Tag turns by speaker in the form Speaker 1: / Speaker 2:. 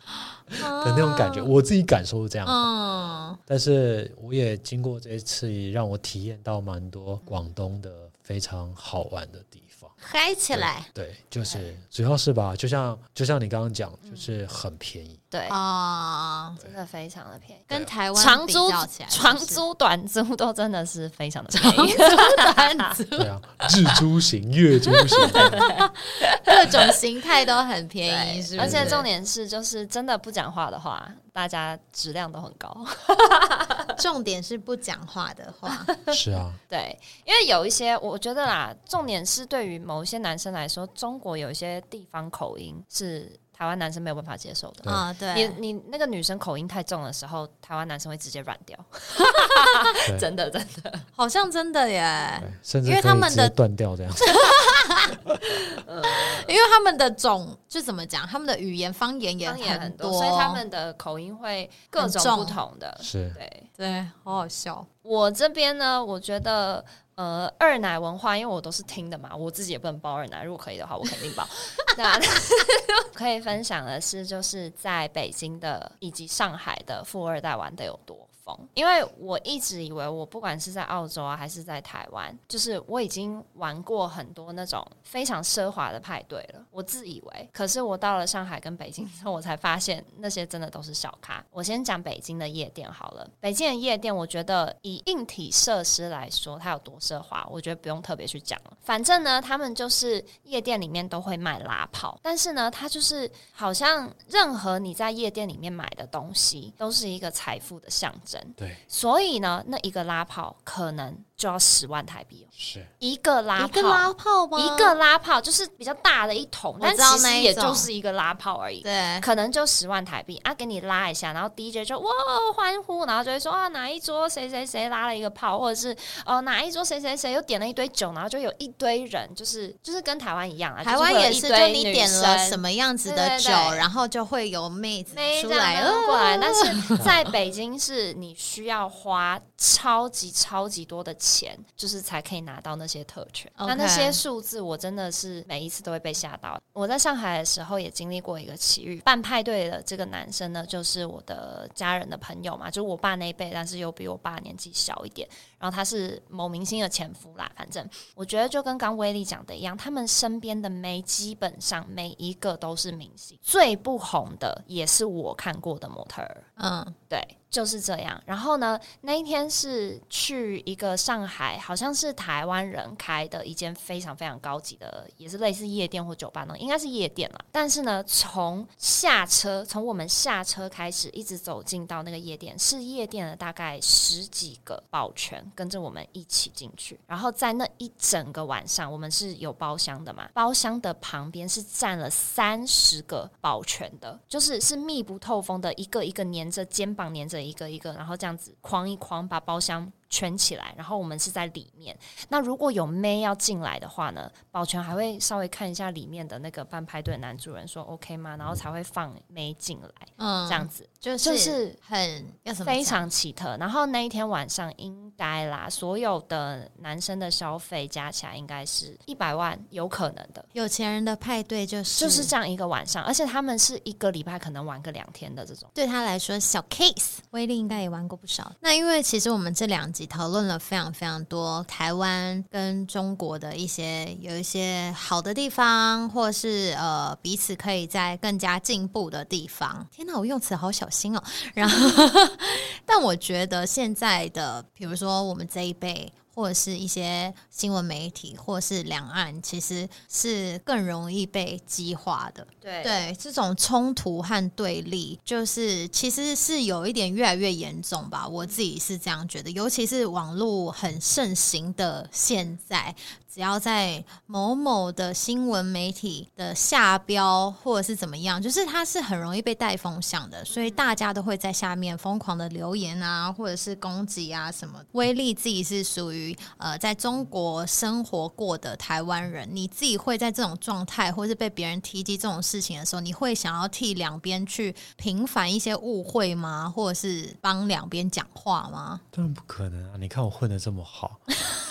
Speaker 1: 的那种感觉，我自己感受是这样。
Speaker 2: 啊嗯，
Speaker 1: 但是我也经过这一次，让我体验到蛮多广东的非常好玩的地方。
Speaker 2: 嗨起来
Speaker 1: 对，就是主要是吧，就像就像你刚刚讲，就是很便 宜。
Speaker 3: 对，
Speaker 2: 啊、
Speaker 3: 真的非常的便宜。
Speaker 2: 跟台湾
Speaker 3: 长
Speaker 2: 比
Speaker 3: 租
Speaker 2: 较起来、、
Speaker 3: 长
Speaker 2: 就是
Speaker 3: 租、短租都真的是非常的便宜，
Speaker 1: 对啊，日租型、月租型，
Speaker 2: 各种形态都很便宜，哎是不是？
Speaker 3: 而且重点是，就是真的不讲话的话，大家质量都很高。
Speaker 2: 重点是不讲话的 话，
Speaker 1: 是啊，
Speaker 3: 对，因为有一些，我觉得啦，重点是对于某一些男生来说，中国有一些地方口音是台湾男生没有办法接受的。
Speaker 1: 对
Speaker 2: 啊，
Speaker 3: 你
Speaker 2: 对，
Speaker 3: 你那个女生口音太重的时候，台湾男生会直接软掉，
Speaker 1: 对
Speaker 3: 真的真的。
Speaker 2: 好像真的耶
Speaker 1: 对，甚至
Speaker 2: 因为他
Speaker 1: 可以
Speaker 2: 们
Speaker 1: 直
Speaker 2: 的
Speaker 1: 接断掉这样。
Speaker 2: 因为他们的种就怎么讲，他们的语言方言也
Speaker 3: 方言很
Speaker 2: 多，
Speaker 3: 所以他们的口音会各种
Speaker 2: 很重
Speaker 3: 不同的。
Speaker 1: 是
Speaker 3: 对，
Speaker 2: 对，好好笑，
Speaker 3: 我这边呢，我觉得呃，二奶文化，因为我都是听的嘛，我自己也不能包二奶，如果可以的话，我肯定包。那 可以分享的是，就是在北京的以及上海的富二代玩的有多疯，因为我一直以为我不管是在澳洲啊，还是在台湾，就是我已经玩过很多那种非常奢华的派对了，我自以为。可是我到了上海跟北京之后，我才发现那些真的都是小咖。我先讲北京的夜店好了，北京的夜店，我觉得以硬体设施来说，它有多奢华，我觉得不用特别去讲了。反正呢，他们就是夜店里面都会卖拉炮，但是呢，它就是好像任何你在夜店里面买的东西，都是一个财富的象征。
Speaker 1: 对，
Speaker 3: 所以呢，那一个拉炮可能就要十万台币哦，
Speaker 1: 是
Speaker 3: 一个拉
Speaker 2: 一
Speaker 3: 炮，
Speaker 2: 个拉炮吗？
Speaker 3: 一个拉炮就是比较大的一桶，
Speaker 2: 我
Speaker 3: 但
Speaker 2: 知道
Speaker 3: 其
Speaker 2: 那
Speaker 3: 实
Speaker 2: 一
Speaker 3: 也
Speaker 2: 种
Speaker 3: 就是一个拉炮而已。
Speaker 2: 对，
Speaker 3: 可能就十万台币啊，给你拉一下，然后 DJ 就哇欢呼，然后就会说啊哪一桌谁谁谁拉了一个炮，或者是哦、呃哪一桌谁谁谁又点了一堆酒，然后就有一堆人，就是就是跟台湾一样啊，
Speaker 2: 台湾也是，就
Speaker 3: 就
Speaker 2: 是
Speaker 3: 会有一
Speaker 2: 你
Speaker 3: 堆
Speaker 2: 点了什
Speaker 3: 么
Speaker 2: 么样子
Speaker 3: 对
Speaker 2: 的
Speaker 3: 对
Speaker 2: 酒，
Speaker 3: 对
Speaker 2: 然后就会有妹子
Speaker 3: 没
Speaker 2: 出来，
Speaker 3: 过来，
Speaker 2: 呃
Speaker 3: 但是在北京是你需要花超级超级多的钱，就是才可以拿到那些特权。
Speaker 2: OK
Speaker 3: 那那些数字我真的是每一次都会被吓到。我在上海的时候也经历过一个奇遇，办派对的这个男生呢，就是我的家人的朋友嘛，就是我爸那一辈，但是又比我爸年纪小一点。然后他是某明星的前夫啦，反正我觉得就跟刚威利讲的一样，他们身边的妹基本上每一个都是明星，最不红的也是我看过的模特儿。
Speaker 2: 嗯，
Speaker 3: 对，就是这样。然后呢，那一天是去一个上海，好像是台湾人开的一间非常非常高级的，也是类似夜店或酒吧那种，应该是夜店了。但是呢，从下车，从我们下车开始，一直走进到那个夜店，是夜店的大概十几个保全跟着我们一起进去。然后在那一整个晚上，我们是有包厢的嘛，包厢的旁边是站了三十个保全的，就是是密不透风的，一个一个粘着肩膀，粘着一个一个，然后这样子框一框把包厢。圈起来，然后我们是在里面。那如果有妹要进来的话呢，保全还会稍微看一下里面的那个半派对男主人说 OK 吗？然后才会放妹进来，
Speaker 2: 嗯
Speaker 3: 这样子。
Speaker 2: 就是
Speaker 3: 就是
Speaker 2: 很要怎么
Speaker 3: 非
Speaker 2: 讲
Speaker 3: 常奇特。然后那一天晚上应该啦，所有的男生的消费加起来应该是一百万，有可能的。
Speaker 2: 有钱人的派对，就是
Speaker 3: 就是这样一个晚上，而且他们是一个礼拜可能玩个两天的这种。
Speaker 2: 对他来说小 case，威力应该也玩过不少。那因为其实我们这两集讨论了非常非常多台湾跟中国的一些有一些好的地方，或是呃彼此可以在更加进步的地方。天哪，我用词好小心哦。 然后，但我觉得现在的，比如说我们这一辈。或者是一些新闻媒体，或是两岸，其实是更容易被激化的。
Speaker 3: 对
Speaker 2: 对这种冲突和对立，就是其实是有一点越来越严重吧。我自己是这样觉得，尤其是网络很盛行的现在，只要在某某的新闻媒体的下标或者是怎么样，就是它是很容易被带风向的，所以大家都会在下面疯狂的留言啊，或者是攻击啊什么的。威力自己是属于呃在中国生活过的台湾人，你自己会在这种状态，或是被别人提及这种事情的时候，你会想要替两边去平反一些误会吗？或者是帮两边讲话吗？
Speaker 1: 当然不可能啊！你看我混的这么好，